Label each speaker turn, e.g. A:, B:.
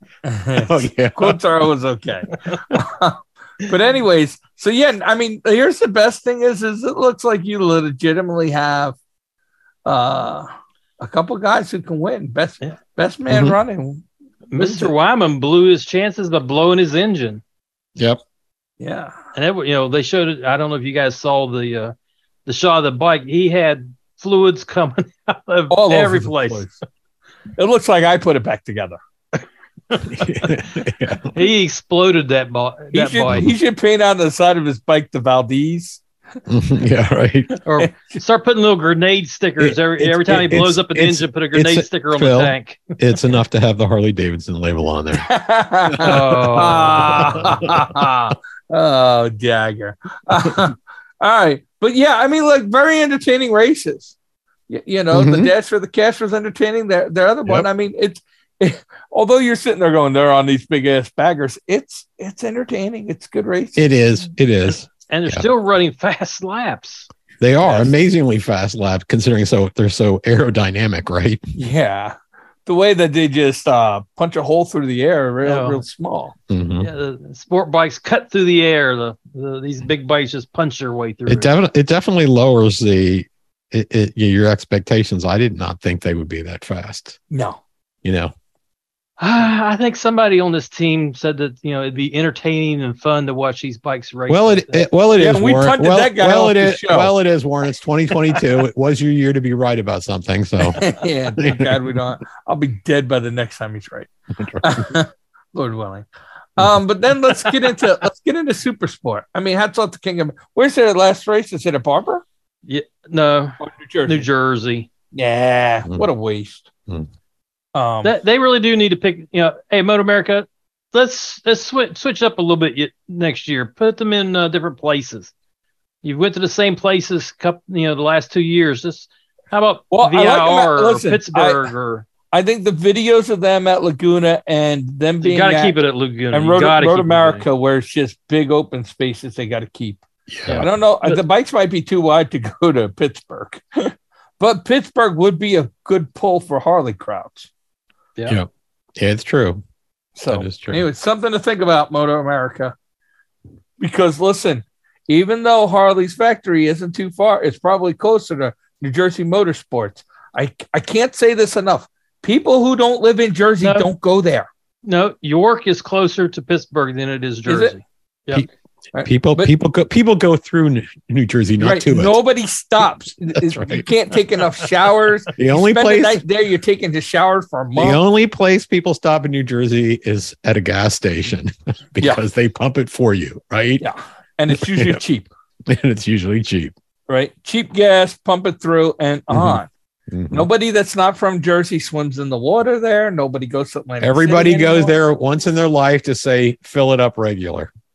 A: oh yeah,
B: Quotes are always okay. but anyways, so yeah, I mean, here's the best thing is, is it looks like you legitimately have uh, a couple guys who can win. Best
C: Yeah.
B: best man
A: Mhm.
B: running.
C: Mr. Wyman blew his chances by blowing his engine.
A: yep.
B: Yeah.
C: And it, you know, they showed it. I don't know if you guys saw the uh, the shot of the bike. He had fluids coming out of
B: All over
C: every
B: the
C: place.
B: place. It looks like I put it back together.
C: He exploded that, bo-
B: He
C: that
B: should,
C: bike.
B: he should paint on the side of his bike the Valdez.
A: yeah, right.
C: Or start putting little grenade stickers
A: It-
C: every
A: it's-
C: every time he
A: it's-
C: blows up an
A: it's-
C: engine. Put a grenade
A: it's-
C: sticker on
A: Phil.
C: the tank.
A: It's enough to have the Harley Davidson label on there. Ah.
B: oh, dagger. all right. But yeah, I mean, like very entertaining races. Y- you know, the
A: Mhm.
B: dash for the cash was entertaining. The, the other one, I mean, it's although you're sitting there going, they're on these big ass baggers. It's it's entertaining. It's good racing.
A: It is. It is.
C: and they're
A: Yeah.
C: still running fast laps.
A: They are
B: Yes.
A: amazingly fast lap considering so they're so aerodynamic, right?
B: yeah, the way that they just uh, punch a hole through the air, real
C: Yeah.
B: real small.
A: Mhm.
C: Yeah, the sport bikes cut through the air. The, the these big bikes just punch their way through.
A: It definitely it definitely lowers the it, it, your expectations. I did not think they would be that fast.
B: No,
A: You know,
C: I think somebody on this team said that you know it'd be entertaining and fun to watch these bikes race.
A: well
C: like
A: it,
C: that.
A: it well it is
B: Yeah, we
A: Warren.
B: punted
A: well,
B: that guy
A: well
B: off
A: it
B: the
A: is
B: show.
A: well it is Warren. It's 2022. it was your year to be right about something. So
B: yeah, thank God we don't. I'll be dead by the next time he's right. Lord willing. Um, but then let's get into let's get into super sport. I mean, hats off to Kingdom. Where's their last race? Is it at Barber?
C: no,
B: Or New Jersey?
C: Oh, New Jersey.
B: Yeah.
A: Mm.
B: What a waste.
A: Mm.
B: Um,
C: That, they really do need to pick. You know, hey, Moto America, let's let's switch switch up a little bit y- next year. Put them in uh, different places. You went to the same places, couple, you know, the last two years. Just how about
B: Well, I like
C: VIR
B: them at-
C: or
B: listen, I-
C: Pittsburgh or
B: I think the videos of them at Laguna and them being
C: you got to
B: at-
C: keep it at Laguna.
B: and
C: You
B: Road,
C: gotta
B: Road
C: keep it there.
B: America, where it's just big open spaces they got to keep. I
A: yeah.
B: don't know.
C: But-
B: the bikes might be too wide to go to Pittsburgh, but Pittsburgh would be a good pull for Harley crowds.
C: Yeah.
A: Yeah. yeah, it's true.
B: So
A: That is true.
B: anyway, it's something to think about, Moto America. Because listen, even though Harley's factory isn't too far, it's probably closer to New Jersey Motorsports. I I can't say this enough. People who don't live in Jersey
C: No.
B: don't go there.
C: No, York is closer to Pittsburgh than it is Jersey. Yeah.
A: Pe- People
B: But-
A: people go people go through New- New Jersey, not
B: right?
A: to it.
B: Nobody stops.
A: That's
B: You
A: right.
B: can't take enough showers.
A: The
B: You
A: only
B: spend
A: place
B: the night there, you're taking the shower for a
A: The
B: month.
A: only place people stop in New Jersey is at a gas station because they pump it for you, right?
B: Yeah. And it's usually
A: Yeah.
B: cheap,
A: And it's usually cheap.
B: right? Cheap gas, pump it through and
A: Mhm.
B: on.
A: Mhm.
B: Nobody that's not from Jersey swims in the water there. Nobody goes to Atlantic.
A: Everybody
B: City
A: goes
B: anymore.
A: there once in their life to say, fill it up regular.